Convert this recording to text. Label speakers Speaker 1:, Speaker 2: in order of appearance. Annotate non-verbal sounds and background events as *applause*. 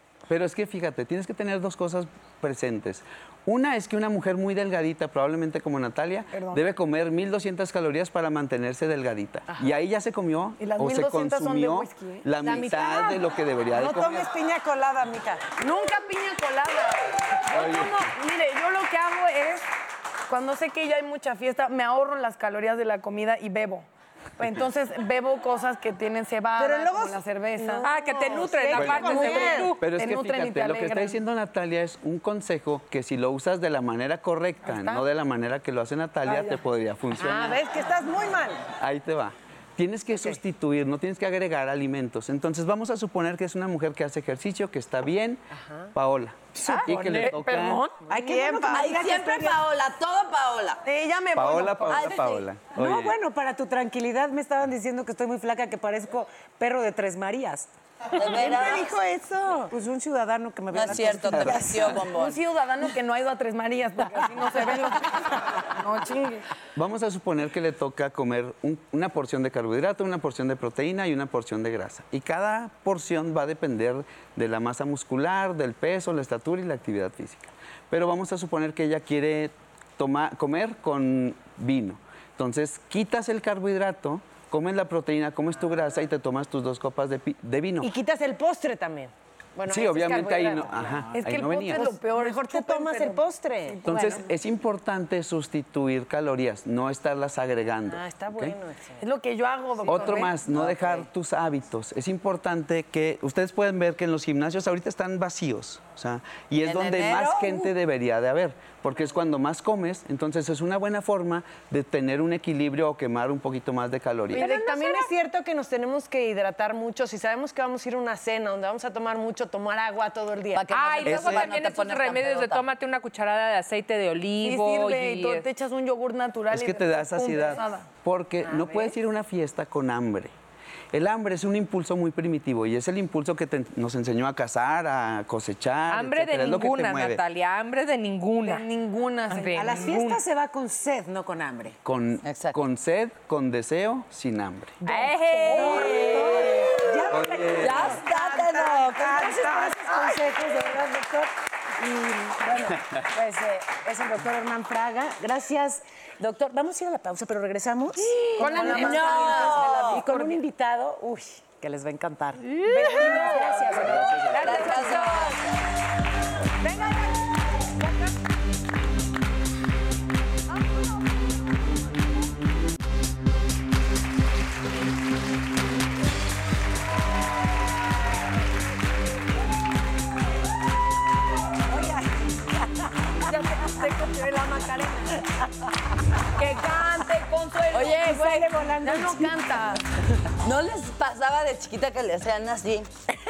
Speaker 1: Pero es que fíjate, tienes que tener dos cosas presentes. Una es que una mujer muy delgadita, probablemente como Natalia, debe comer 1200 calorías para mantenerse delgadita. Y ahí ya se comió
Speaker 2: Y las
Speaker 1: o se
Speaker 2: 1200 son de
Speaker 1: consumió
Speaker 2: whisky, ¿eh?
Speaker 1: la, mitad, de lo que debería de
Speaker 3: No
Speaker 1: comer.
Speaker 3: tomes piña colada, mija.
Speaker 2: Nunca piña colada. Yo tomo- mire, yo lo que hago es, cuando sé que ya hay mucha fiesta, me ahorro las calorías de la comida y bebo. Entonces bebo cosas que tienen cebada,
Speaker 3: Pero luego-
Speaker 2: como la cerveza.
Speaker 4: Ah, que te nutren,
Speaker 3: sí,
Speaker 4: aparte
Speaker 3: como
Speaker 4: se
Speaker 3: bien.
Speaker 4: nutren.
Speaker 1: Pero es
Speaker 2: te
Speaker 1: que
Speaker 2: nutren y
Speaker 1: fíjate,
Speaker 2: te
Speaker 1: lo que está
Speaker 2: alegran.
Speaker 1: diciendo Natalia es un consejo que si lo usas de la manera correcta, no de la manera que lo hace Natalia, te podría funcionar.
Speaker 3: Ah, ves que estás muy mal.
Speaker 1: Ahí te va. Tienes que sustituir, no tienes que agregar alimentos. Entonces vamos a suponer que es una mujer que hace ejercicio, que está bien, Paola. Y que le toca
Speaker 2: Perdón.
Speaker 3: Ay, qué bueno que me
Speaker 5: Ay,
Speaker 3: digas que
Speaker 5: siempre
Speaker 3: estoy bien.
Speaker 5: Paola, todo Paola.
Speaker 2: Eh, ya me voy,
Speaker 1: Paola,
Speaker 2: doctor.
Speaker 1: Paola,
Speaker 5: Ay, sí.
Speaker 1: Paola.
Speaker 6: No,
Speaker 1: Oye,
Speaker 6: bueno, para tu tranquilidad me estaban diciendo que estoy muy flaca, que parezco perro de tres Marías.
Speaker 5: ¿De
Speaker 6: ¿Quién
Speaker 5: veras?
Speaker 6: me dijo eso? Pues un ciudadano que me
Speaker 5: No
Speaker 6: vio en
Speaker 5: es
Speaker 6: la
Speaker 5: cierto, te
Speaker 6: costura.
Speaker 5: creció, bombón.
Speaker 2: Un ciudadano que no ha ido a Tres Marías, porque así no se
Speaker 3: *laughs*
Speaker 2: ven los... No chingue.
Speaker 1: Vamos a suponer que le toca comer un- una porción de carbohidrato, una porción de proteína y una porción de grasa. Y cada porción va a depender de la masa muscular, del peso, la estatura y la actividad física. Pero vamos a suponer que ella quiere toma- comer con vino. Entonces quitas el carbohidrato, comes la proteína, comes tu grasa y te tomas tus dos copas de, pi- de vino.
Speaker 3: Y quitas el postre también. Bueno,
Speaker 1: Sí,
Speaker 3: ese es
Speaker 1: obviamente ahí no-
Speaker 3: carbohidrato.
Speaker 1: ajá,
Speaker 3: es que
Speaker 1: ahí
Speaker 3: el
Speaker 1: no
Speaker 3: postre
Speaker 1: venía.
Speaker 3: es lo peor. Mejor te tomas el postre.
Speaker 1: Entonces, es importante sustituir calorías, no estarlas agregando.
Speaker 3: Ah, está
Speaker 1: ¿ok?
Speaker 3: bueno eso. Es lo que yo hago, doctor.
Speaker 1: Otro
Speaker 2: ¿eh?
Speaker 3: ¿Ve?
Speaker 1: más, no dejar tus hábitos. Es importante que ustedes pueden ver que en los gimnasios ahorita están vacíos, o sea, y es
Speaker 7: En
Speaker 1: donde
Speaker 7: enero,
Speaker 1: más
Speaker 7: uh.
Speaker 1: gente debería de haber, porque es cuando más comes, entonces es una buena forma de tener un equilibrio o quemar un poquito más de calorías.
Speaker 3: Pero también es cierto que nos tenemos que hidratar mucho. Si sabemos que vamos a ir a una cena donde vamos a tomar mucho, tomar agua todo el día.
Speaker 2: Ah,
Speaker 4: Ay, luego también esos remedios de tómate una cucharada de aceite de olivo.
Speaker 2: sirve, y tú te echas un yogur natural.
Speaker 1: Es
Speaker 2: y
Speaker 1: que te da
Speaker 2: después, pum,
Speaker 1: saciedad.
Speaker 2: pesada.
Speaker 1: Porque no puedes ir a una fiesta con hambre. El hambre es un impulso muy primitivo y es el impulso que te- nos enseñó a cazar, a cosechar.
Speaker 4: Ah, Hambre de
Speaker 1: etcétera, es lo que te
Speaker 4: ninguna,
Speaker 1: mueve.
Speaker 4: Natalia, hambre de ninguna.
Speaker 2: ninguna.
Speaker 6: A las fiestas se va con sed, no con hambre.
Speaker 1: Con, con sed, con deseo, sin hambre. Oye.
Speaker 6: Ya está, Tenoch. Gracias por esos consejos, de verdad, doctor. Y bueno, pues eh, es el doctor Hernán Fraga. Gracias, doctor. Vamos a ir a la pausa, pero regresamos.
Speaker 3: Con la-
Speaker 6: más
Speaker 3: ¡No!
Speaker 6: caliente de la- Y con un invitado, uy, que les va a encantar. Venimos, gracias.
Speaker 2: Ya me sé que se ve la Macarena. *laughs* Que cante, consuelo.
Speaker 5: Oye,
Speaker 2: que
Speaker 5: güey,
Speaker 2: sale volando.
Speaker 5: ya no
Speaker 2: canta.
Speaker 5: ¿No les pasaba de chiquita que le hacían así?